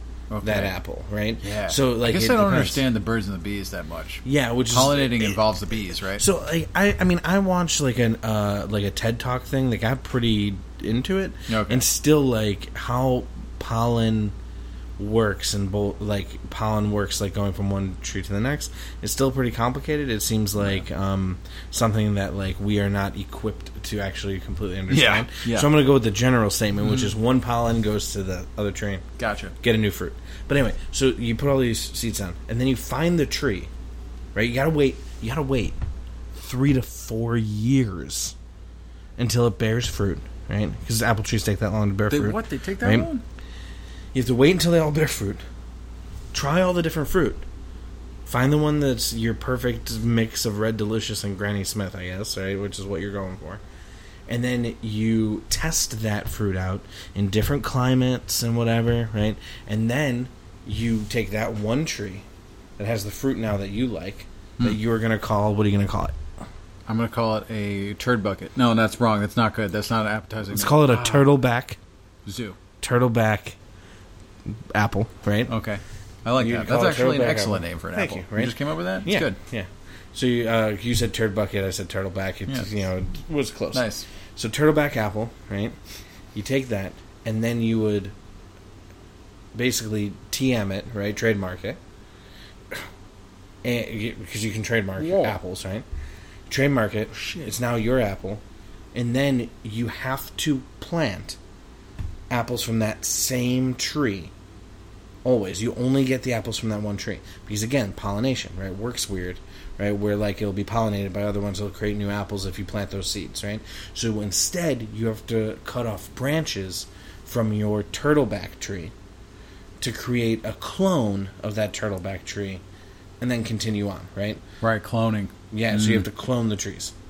Okay. that apple, right? Yeah. So like, I guess it I don't depends. understand the birds and the bees that much. Yeah, which is- pollinating it- involves the bees, right? So like, I, I mean, I watched like an uh, like a TED Talk thing that got pretty into it, Okay. and still like how pollen works and bo- like pollen works like going from one tree to the next it's still pretty complicated it seems like um something that like we are not equipped to actually completely understand yeah. Mm-hmm. so i'm gonna go with the general statement which is one pollen goes to the other tree gotcha. get a new fruit. But anyway, so you put all these seeds down, and then you find the tree, right? You gotta wait. You gotta wait three to four years until it bears fruit, right? Because apple trees take that long to bear They, fruit. what they take that right? one? You have to wait until they all bear fruit. Try all the different fruit. Find the one that's your perfect mix of Red Delicious and Granny Smith, I guess, right? Which is what you're going for. And then you test that fruit out in different climates and whatever, right? And then you take that one tree that has the fruit now that you like that you are going to call, what are you going to call it? I'm gonna call it a turd bucket. No, that's wrong. That's not good. That's not an appetizing. Let's name. call it a Ah, turtleback, zoo. turtleback apple, right? Okay, I like You that. call That's it actually an turd bucket excellent apple. name for an Thank apple. you, right? just came up with that. It's yeah, good. Yeah. So you, uh, you said turd bucket. I said turtleback. It, Yeah. You know, it was close. Nice. So turtleback apple, right? You take that, and then you would basically TM it, right? Trademark it, and because you can trademark Whoa. apples, right? Trademark it. Shit. It's now your apple, and then you have to plant apples from that same tree. Always, you only get the apples from that one tree because again, pollination, right, works weird, right? Where like it'll be pollinated by other ones, it'll create new apples if you plant those seeds, right? So instead, you have to cut off branches from your turtleback tree to create a clone of that turtleback tree, and then continue on, right? Right, cloning. Yeah, so you Mm. have to clone the trees.